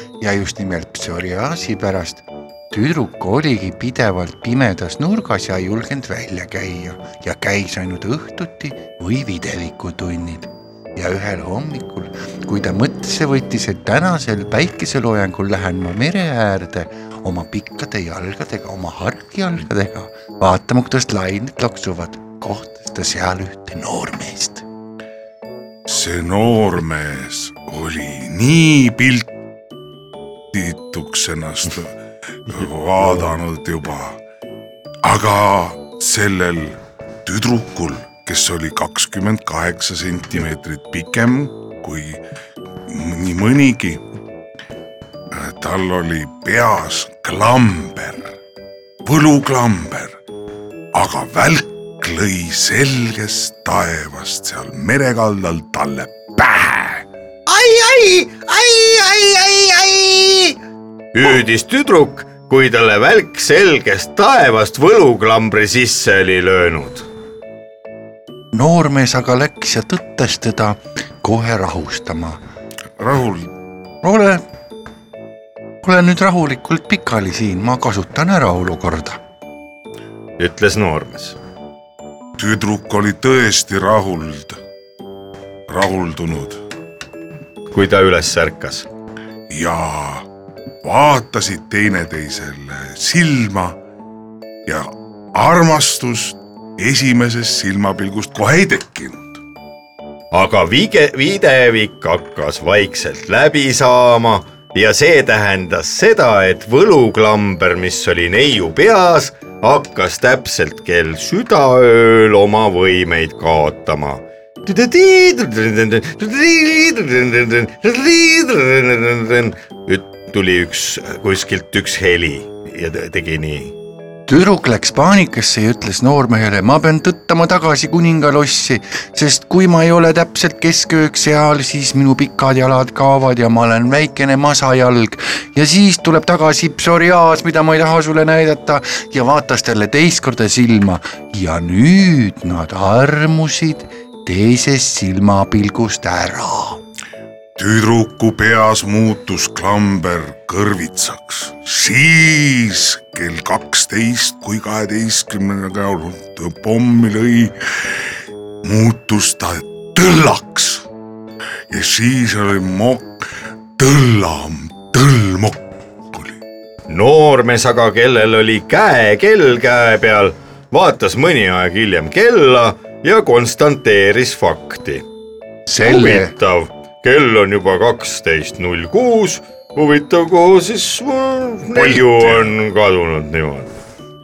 ja just nimelt psoriaasi pärast tüdruk oligi pidevalt pimedas nurgas ja ei julgenud välja käia ja käis ainult õhtuti või videvikutundid ja ühel hommikul , kui ta mõttesse võttis , et tänasel päikeseloojangul lähen ma mere äärde oma pikkade jalgadega , oma harkjalgadega , vaatama , kuidas lained loksuvad , kohtas ta seal ühte noormeest . see noormees oli nii piltituks ennast vaadanud juba , aga sellel tüdrukul , kes oli kakskümmend kaheksa sentimeetrit pikem kui nii mõnigi , tal oli peas klamber , võluklamber , aga välk lõi selgest taevast seal merekaldal talle pähe . hüüdis tüdruk , kui talle välk selgest taevast võluklambri sisse oli löönud noormees aga läks ja tõttas teda kohe rahustama . rahul , ole , ole nüüd rahulikult pikali siin , ma kasutan ära olukorda . ütles noormees . tüdruk oli tõesti rahuld , rahuldunud kui ta üles ärkas ja vaatasid teineteisele silma ja armastust esimesest silmapilgust kohe ei tekkinud . aga vige , videvik hakkas vaikselt läbi saama ja see tähendas seda , et võluklamber , mis oli neiu peas , hakkas täpselt kell südaööl oma võimeid kaotama . tuli üks , kuskilt üks heli ja te- tegi nii tüdruk läks paanikasse ja ütles noormehele , ma pean tõttama tagasi kuningalossi , sest kui ma ei ole täpselt keskööks seal , siis minu pikad jalad kaovad ja ma olen väikene masajalg ja siis tuleb tagasi psoriaas , mida ma ei taha sulle näidata ja vaatas talle teist korda silma ja nüüd nad armusid teisest silmapilgust ära tüdruku peas muutus klamber kõrvitsaks , siis kell kaksteist kui kaheteistkümnendaga pommi lõi , muutus ta tõllaks ja siis oli mokk , tõllam , tõllmokk oli . noormees aga , kellel oli käekell käe peal , vaatas mõni aeg hiljem kella ja konstanteeris fakti . selle huvitav , kell on juba kaksteist null kuus , huvitav , kuhu siis äh, neiu on kadunud niimoodi .